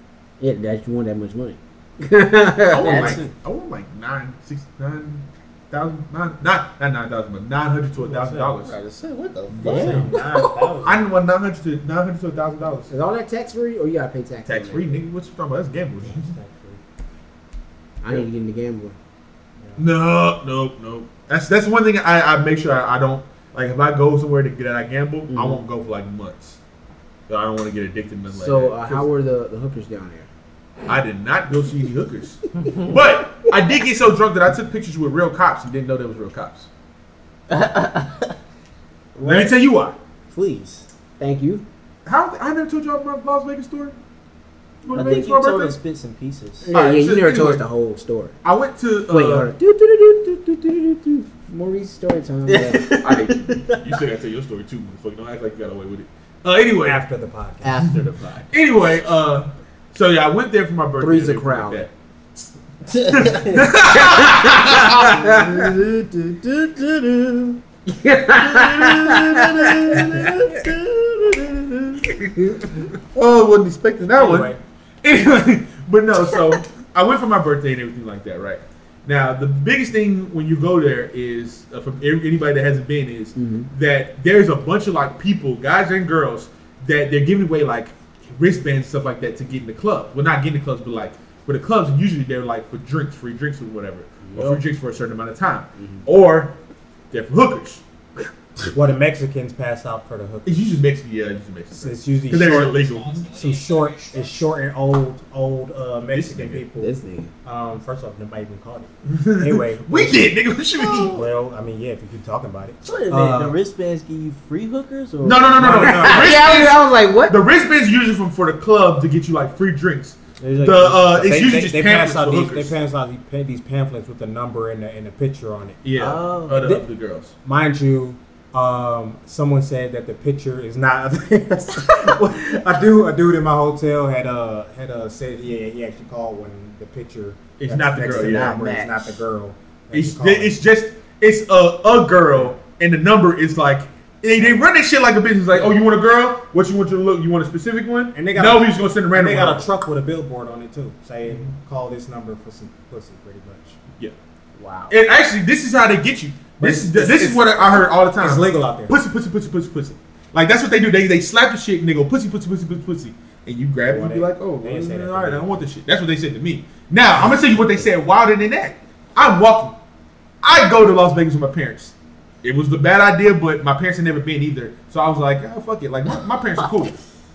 Yeah, that you want that much money. Oh I want That's like I want like nine, six, nine thousand, nine, not not nine thousand, but nine hundred to a thousand dollars. What the Yeah. I didn't want nine hundred to nine hundred to a thousand dollars. Is all that tax free, or you gotta pay tax? Tax free, nigga. What you talking about? That's gambling. I need to get into gambling. No, no, no. That's that's one thing I, I make sure I, I don't like. If I go somewhere to get out, I gamble. I Mhm. won't go for like months. So I don't want to get addicted. To nothing So, uh, like that. how were the, the hookers down there? I did not go see any hookers, but I did get so drunk that I took pictures with real cops and didn't know they was real cops. Let me tell you why. Please. Thank you. How I never told y'all my Las Vegas story. You I wanna make it think to my you told birthday? us bits and pieces. Yeah, Alright, yeah, you so never told us anyway. the whole story. I went to. Uh, Wait, hold on. Do, do, do, do, do, do, do, do. Maurice story time. Yeah. I hate you. You still gotta tell your story too, motherfucker. Don't act like you got away with it. Uh, anyway, After the podcast. After the Anyway, uh, so yeah, I went there for my birthday. Three's a and everything crowd. that. Oh, wasn't expecting that Anyway. one. Anyway, but no, so I went for my birthday and everything like that, right? Now, the biggest thing when you go there is, uh, from every- anybody that hasn't been, is that there's a bunch of like people, guys and girls, that they're giving away like wristbands and stuff like that to get in the club. Well, not get in the clubs, but like for the clubs, usually they're like for drinks, free drinks or whatever, or free drinks for a certain amount of time, or they're for hookers. Well, the Mexicans pass out for the hookers. It's usually Mexican, yeah, it's usually Mexican. It's usually Because they're short, illegal. some short, it's short and old, old uh, Mexican nigga. people. this nigga. Um, first off, nobody even caught it. Anyway, We did, nigga. What you mean? Well, I mean, yeah, if you keep talking about it. Wait a minute, Uh, the wristbands give you free hookers or No, no, no, no, no. No, no. The Yeah, I was, wristbands- I was like, what? The wristbands usually from for the club to get you like free drinks. There's like- The, uh, it's they, usually they- just they pass pamphlets out for these, hookers. they pass out these, pa- these pamphlets with the number and the, and the picture on it. Yeah, Oh. of the, Th- of the girls. Mind you, um, someone said that the picture is not. I do. A dude in my hotel had uh had uh said yeah he actually called when the picture It's that's not the next girl, to the yeah. number is not the girl. that It's you ju- called. it's just it's a a girl and the number is like they, they run this shit like a business. Like, oh, you want a girl? What you want your look? You want a specific one? And they got no, a- we just gonna send a and random. Mm-hmm. they got one. a truck with a billboard on it too saying call this number for some pussy pretty much. yeah. Wow. And actually, this is how they get you. But This is it's- this is it's- what I heard all the time. It's legal out there. Pussy, pussy, pussy, pussy, pussy. Like that's what they do. They they slap the shit and they go pussy, pussy, pussy, pussy, pussy, and you grab it. Well, You be they- like, oh, they didn't say that to all right, I me. don't want this shit. That's what they said to me. Now I'm gonna tell you what they said wilder than that. I'm walking. I go to Las Vegas with my parents. It was the bad idea, but my parents had never been either, so I was like, oh, fuck it. Like my, my parents are cool.